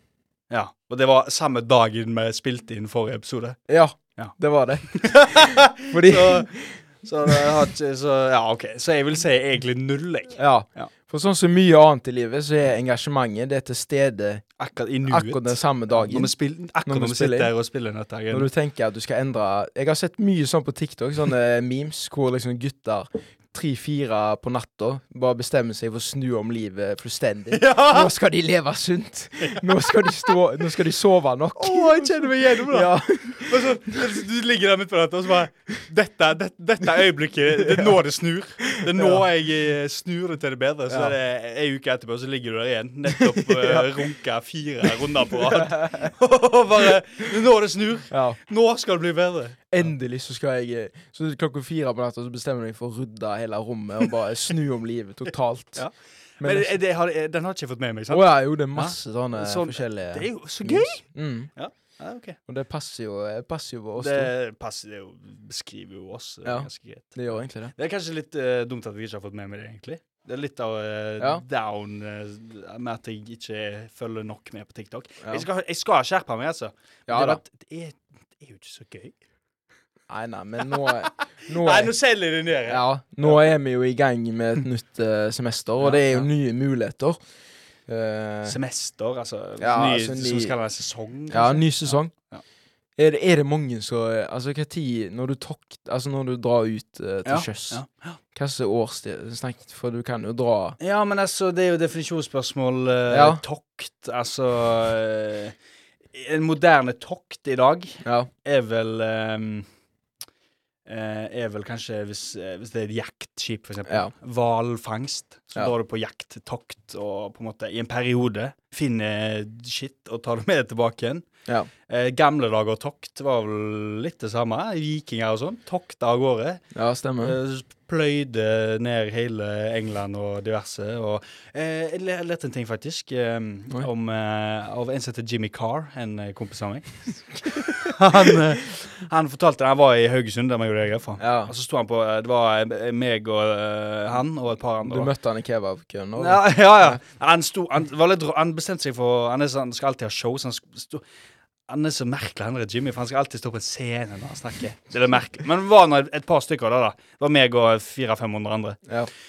Ja, Og det var samme dagen vi spilte inn forrige episode. Ja, Ja. det var det. Fordi Så, så, det har ikke- så ja, OK. Så jeg vil si egentlig null, jeg. Ja. Ja. For sånn som mye annet i livet, så er engasjementet det er til stede Akkurat i nuet. akkurat den samme Når dagen. vi spiller, akkurat Når vi når vi spiller sitter inn. der og spiller dette her. Når du tenker at du skal endre Jeg har sett mye sånn på TikTok, sånne memes hvor liksom gutter tre-fire på natta bare bestemmer seg for å snu om livet fullstendig. Ja! Nå skal de leve sunt! Nå skal de, stå, nå skal de sove nok. Å, jeg kjenner meg gjennom det! Ja, Og så, du ligger der midt på dette og så bare Dette, det, dette er øyeblikket. Det er nå det snur. Det er nå jeg eh, snur det til det bedre. Så Ja. er det ei uke etterpå, så ligger du der igjen. Nettopp uh, runka fire runder på rad. Og bare Det er nå det snur. ja. Nå skal det bli bedre. Endelig så skal jeg Så klokka fire på natta så bestemmer jeg meg for å rydde hele rommet og bare snu om livet totalt. Ja. Men, Men det, det, har, den har ikke jeg fått med meg, Å sant? ja, jo, det er masse sånne Sånn- forskjellige Det er jo så gøy! Mm. Ja, Ah, ok. Og det passer jo, passer jo på oss Det to. passer det jo. Beskriver jo oss eh, Ja. ganske greit. Det gjør egentlig det. Det er kanskje litt eh, dumt at vi ikke har fått med meg det, egentlig. Det er litt av eh, Ja. down eh, med at jeg ikke følger nok med på TikTok. Ja. Jeg, skal, jeg skal skjerpe meg, altså. Men det, Ja da. var- det, er, det er jo ikke så gøy. Nei, nei, men nå, nå Nei, er, nå selger de ned. Ja. ja, nå er vi jo i gang med et nytt eh, semester, og det er jo nye muligheter. Eh, Semester, altså. Ja, ny, altså, ny- Som skal være sesong. ja, kanskje? ny sesong. Ja, Er det, er det mange som Altså, hva tid Når du tok, altså når du drar ut eh, til Ja, sjøs, ja. hva slags årstid snakket For du kan jo dra Ja, men altså, det er jo definisjonsspørsmål. eh, Ja. Tokt, altså eh, En moderne tokt i dag Ja. er vel ehm, eh, Er vel kanskje hvis, eh, hvis det er et jaktskip, for eksempel. ja. Hvalfangst. Så Ja. drar du på jakttokt og på en måte i en periode finner shit og tar det med tilbake igjen. Ja. Eh, gamle dager tokt var vel litt det samme. Vikinger og sånn. Tokta av gårde. ja stemmer. Eh, Pløyde ned hele England og diverse. Og, eh, jeg le- lærte en ting, faktisk, eh, Oi. om, eh, av en som heter Jimmy Carr, en eh, kompis av meg. han, eh, han fortalte Han var i Haugesund, der vi gjorde det jeg er fra. Ja. Og så sto han på eh, Det var eh, meg og eh, han og et par andre. Du da. møtte han i kebabkøen nå? Ja, ja, ja. Han, sto, han, var litt, rå- han bestemte seg for Han, er, sånn- han skal alltid ha show. Så han, sk- sto, han er så merkelig, han der Jimmy, for han skal alltid stå på en scene når han snakker. Det er det merkelig. Men det var nå et par stykker da, da. Det var meg og 400-500 andre. Ja.